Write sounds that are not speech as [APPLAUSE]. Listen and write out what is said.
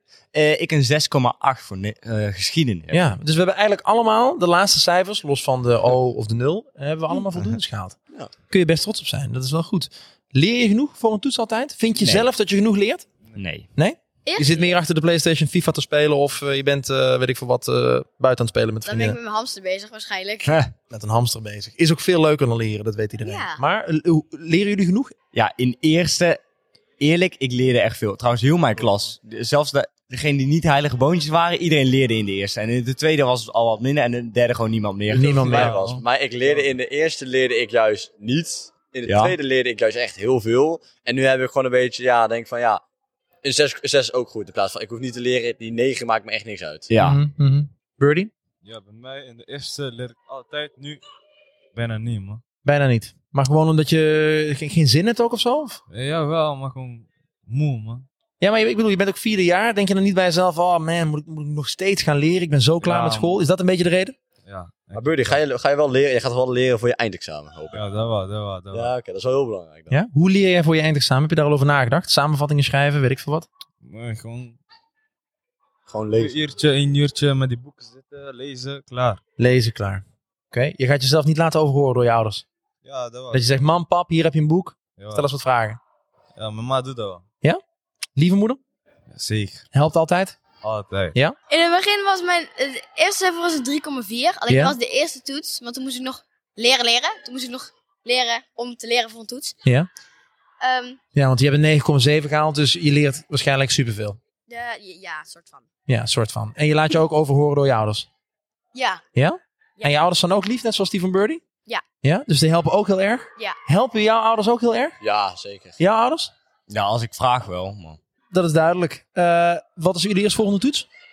Eh, ik een 6,8 voor ne- eh, geschiedenis. Ja, dus we hebben eigenlijk allemaal de laatste cijfers, los van de O of de 0, hebben we allemaal voldoende gehaald. Ja. Kun je best trots op zijn, dat is wel goed. Leer je genoeg voor een toets altijd? Vind je Nee. zelf dat je genoeg leert? Nee. Eerst- Je zit meer achter de PlayStation FIFA te spelen of eh, je bent, eh, weet ik veel wat, eh, buiten aan het spelen met Dan ben ik vrienden. met mijn hamster bezig [LAUGHS] waarschijnlijk. Met een hamster bezig. Is ook veel leuker dan leren, dat weet iedereen. Ja. Maar eh, hoe- leren jullie genoeg? Ja, in eerste, eerlijk, ik leerde echt veel. Trouwens, heel mijn klas. de- Zelfs de, degene die niet heilige boontjes waren, iedereen leerde in de eerste. En in de tweede was het al wat minder. En in de derde gewoon niemand meer. Niemand mij meer. was. Maar ik leerde in de eerste leerde ik juist niet. In de Ja. tweede leerde ik juist echt heel veel. En nu heb ik gewoon een beetje, ja, denk van ja, een 6 is ook goed. In plaats van ik hoef niet te leren, die 9 maakt me echt niks uit. Ja. Mhm, mhm. Birdie? Ja, bij mij in de eerste leer ik altijd nu bijna niet, man. Bijna niet. Maar gewoon omdat je geen, geen zin hebt ook of zo? Of? Ja, Eh, jawel, maar gewoon moe, man. Ja, maar ik bedoel, je bent ook vierde jaar. Denk je dan niet bij jezelf, oh man, moet ik, moet ik nog steeds gaan leren? Ik ben zo klaar Ja, met school. Is dat een beetje de reden? Ja, Maar Birdie, ga je, ga je wel leren? Je gaat wel leren voor je eindexamen, hoop ik. ja dat wel, dat wel, dat Ja, wel. oké, dat is wel heel belangrijk. Dan. Ja? Hoe leer jij voor je eindexamen? Heb je daar al over nagedacht? Samenvattingen schrijven, weet ik veel wat. Maar gewoon Gewoon een lezen. uurtje, een uurtje met die boeken zitten, lezen, klaar. Lezen, klaar. Oké, je gaat jezelf niet laten overhoren door je ouders. Ja, dat wel. Dat je zegt, mam, pap, hier heb je een boek. Stel Jawel. eens wat vragen. Ja, mijn ma doet dat wel. Lieve moeder, Ja, zeker, helpt altijd. altijd. In het begin was mijn het eerste cijfer was een 3,4. Alleen Ja. dat was de eerste toets, want toen moest ik nog leren leren. Toen moest ik nog leren om te leren voor een toets. Ja. Ehm, Ja, want je hebt een 9,7 gehaald, dus je leert waarschijnlijk superveel. de, ja, soort van. Ja, soort van. En je laat je ook overhoren door je ouders. Ja, Ja. En je ouders zijn ook lief, net zoals die van Birdie? Ja. Ja, dus die helpen ook heel erg? Ja. Helpen jouw ouders ook heel erg? Ja, zeker. Jouw ouders? Ja, als ik vraag wel. Man. Dat is duidelijk. Eh, wat is jullie eerstvolgende toets?